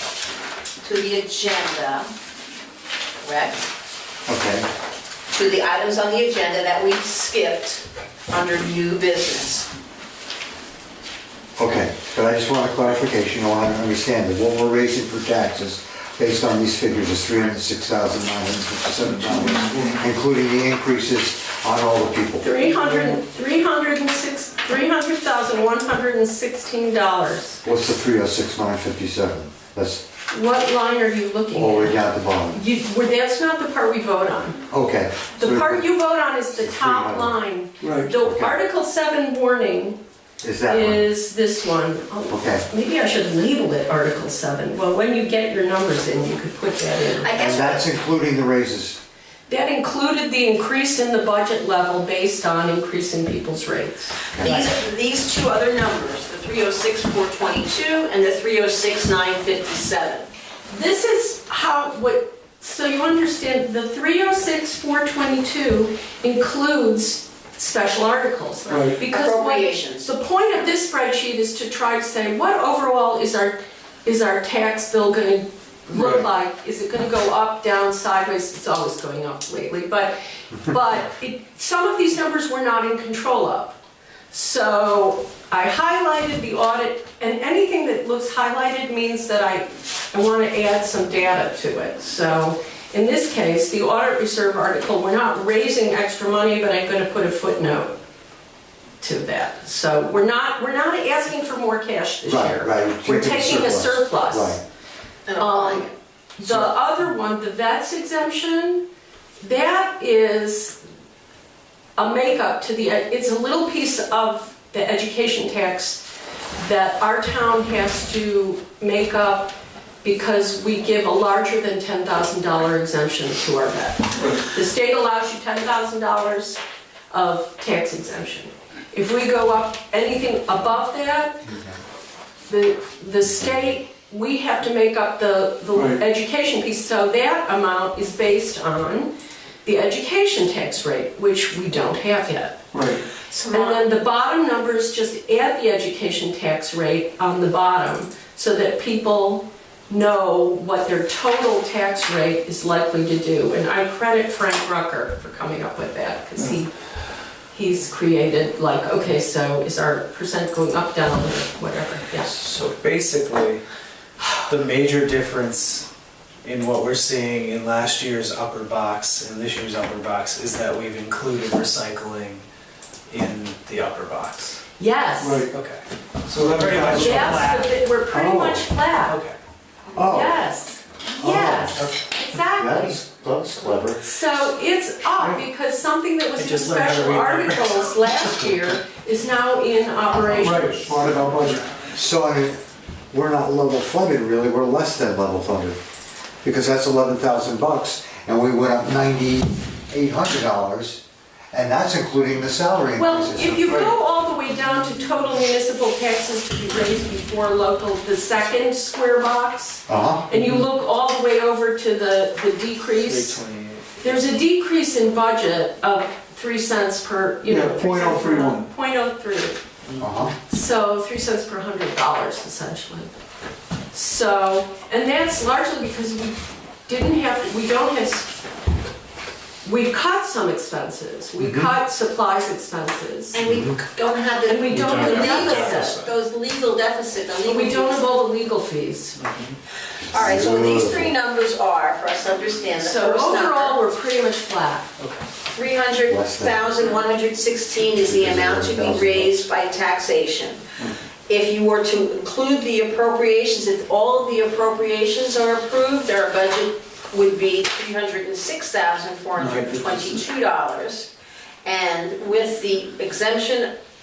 to the agenda, correct? Okay, to the items on the agenda that we skipped under new business. okay, but I just want a clarification, I want to understand that what we're raising for taxes based on these figures is three hundred six thousand nine hundred fifty-seven dollars, including the increases on all the people. 300, 306, $300,116. What's the three oh six nine fifty-seven? That's What line are you looking all the way at? down at the bottom. You, well, that's not the part we vote on. Okay. The so- part you vote on is the top 300. line. Right. The Okay. Article 7 warning Is that one? is this one. Oh, Okay. Maybe I should label it Article 7. Well, when you get your numbers in, you could put that in. I And that's guess, including the raises. That included the increase in the budget level based on increase in people's rates. these, these two other numbers, the 306,422 and the 306,957. This is how, what, so you understand, the 306, 422 includes special articles. Right. Because what- Appropriations. The point of this spreadsheet is to try to say, what overall is our, is our tax bill gonna look Right. like? Is it gonna go up, down, sideways? It's always going up lately, but, but it- some of these numbers we're not in control of. So I highlighted the audit, and anything that looks highlighted means that I, I want to add some data to it. So in this case, the audit reserve article, we're not raising extra money, but I'm going to put a footnote to that. So we're not, we're not asking for more cash this Right, year. right. We're taking a Right. surplus. And applying Um, it. The other one, the vet's exemption, that is a makeup to the, it's a little piece of the education tax that our town has to make up because we give a larger than $10,000 exemption to our vet. The state allows you $10,000 of tax exemption. If we go up anything above that, the, the state, we have to make up the, the Right. education piece. So that amount is based on the education tax rate, which we don't have yet. Right. And then the bottom numbers just add the education tax rate on the bottom so that people know what their total tax rate is likely to do. And I credit Frank Rucker for coming up with that because he, he's created like, okay, so is our percent going up, down, or whatever, yes. So basically, the major difference in what we're seeing in last year's upper box and this year's upper box is that we've included recycling in the upper box. Yes, Right. Okay. So we're pretty much yes, flat. but they- we're pretty Oh. much flat. Okay. Oh, Yes, yes, exactly. that's, that's clever. So it's up because something that was I in just learned how to special read numbers. articles last year is now in Right, operation. smart about budget. So I mean, we're not level funded really, we're less than level funded. Because that's eleven thousand bucks and we went up ninety-eight hundred dollars and that's including the salary Well, increases. if you go all the way down to total municipal taxes to be raised before local, the second square box, Uh-huh, and you look all the way over to the, the decrease, 328. there's a decrease in budget of three cents per, you know. Yeah, three cents per- 0.031. 0.03. uh-huh. So three cents per hundred dollars essentially. So, and that's largely because we didn't have, we don't have, we cut some expenses. We cut supplies expenses. And we don't have the. And we don't have the a deficit, deficit. those legal deficit, the legal. We don't fees. have all the legal fees. All right, so these three numbers are, for us to understand, the So first number. overall, we're pretty much flat. 300,116 is the amount to be raised by taxation. If you were to include the appropriations, if all of the appropriations are approved, our budget would be $306,422. And with the exemption